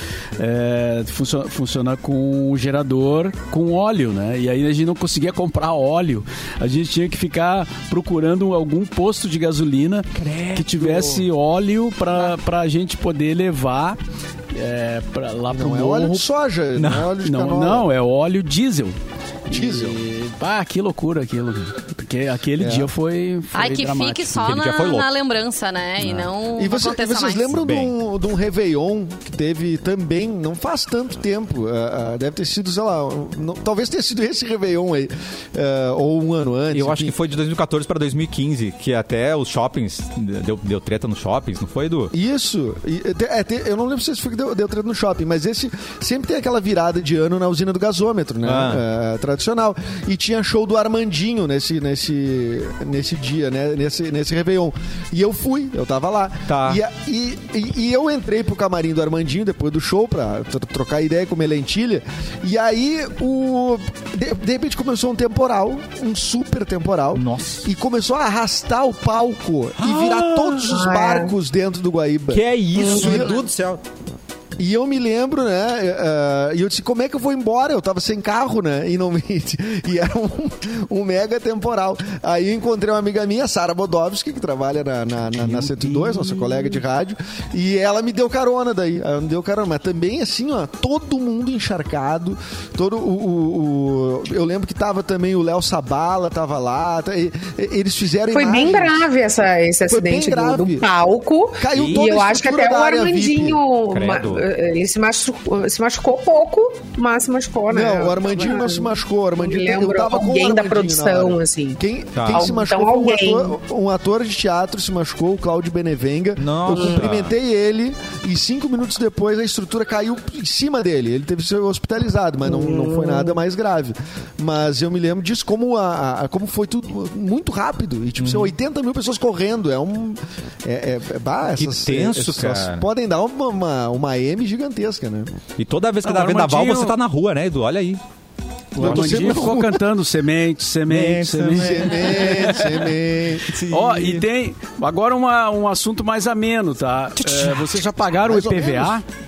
é, funcio- funciona com um gerador com óleo né e aí a gente não conseguia comprar óleo a gente tinha que ficar procurando algum posto de gasolina que tivesse óleo para a gente poder levar é, pra lá pro Não é morro óleo de soja, não, é óleo de não, canola. É não, é óleo diesel. Diesel. E, ah, que loucura aquilo. Porque aquele É. dia foi, foi Ai, que dramático. fique só Aquele na, dia foi louco. na lembrança, né? É. E não E, você- e aconteça mais. vocês lembram de Bem. um, de um Réveillon que teve também, não faz tanto tempo, ah, ah, deve ter sido, sei lá, um- não- talvez tenha sido esse Réveillon aí, ah, ou um ano antes. Eu acho que enfim. foi de 2014 para 2015, que até os shoppings, deu, deu treta nos shoppings, não foi, Edu? Isso, E, é, te- é, te- eu não lembro se esse foi que deu, deu treta no shopping, mas esse sempre tem aquela virada de ano na usina do gasômetro, né? Ah. Ah, tradicional. E tinha show do Armandinho nesse, nesse, nesse dia, né? Nesse, nesse Réveillon. E eu fui, eu tava lá. Tá. E, a- e, e- e eu entrei pro camarim do Armandinho depois do show pra tro- trocar ideia e comer lentilha. E aí o. De, de repente começou um temporal, um super temporal. Nossa. E começou a arrastar o palco e virar todos os Ah, é. barcos dentro do Guaíba. Que é isso, Edu do céu. E eu me lembro, né? eh, E eu disse, como é que eu vou embora? Eu tava sem carro, né? E não E era um, um mega temporal. Aí eu encontrei uma amiga minha, Sara Bodovski, que trabalha na, na, na, na 102, nossa colega de rádio. E ela me deu carona daí. Ela me deu carona. Mas também, assim, ó, todo mundo encharcado. Todo o... o- o- eu lembro que tava também o Léo Sabala, tava lá. tá- e- e- eles fizeram Foi bem imagens. grave essa, esse Foi bem acidente do, grave. do palco. Caiu e toda eu a acho que estrutura até o da área VIP. Armandinho ma- eh, Credo. ele se machucou, se machucou pouco, mas se machucou, né? é, Não, o Armandinho não se machucou. O Armandinho Me eu lembro tava com o alguém da Armandinho na produção, hora. assim. Quem, Tá. quem se Então, machucou alguém. foi um ator, um ator de teatro se machucou, o Cláudio Benevenga. Nossa. Eu cumprimentei ele e cinco minutos depois a estrutura caiu em cima dele. Ele teve que ser hospitalizado, mas não, não foi nada mais grave. Mas eu me lembro disso, como, a, a- como foi tudo muito rápido. E tipo, Uhum. são 80 mil pessoas correndo. É um. É, é, é- bah, Que essas- é, tenso, essas- cara. Podem dar uma, uma, uma M gigantesca, né? E toda vez que Não, dá vendaval, Armandinho- você tá na rua, né, Edu? Olha aí. O Armandinho ficou cantando semente, semente, semente. Semente, semente. Ó, e tem agora uma- um assunto mais ameno, tá? É, vocês já pagaram Mais o ou IPVA? menos.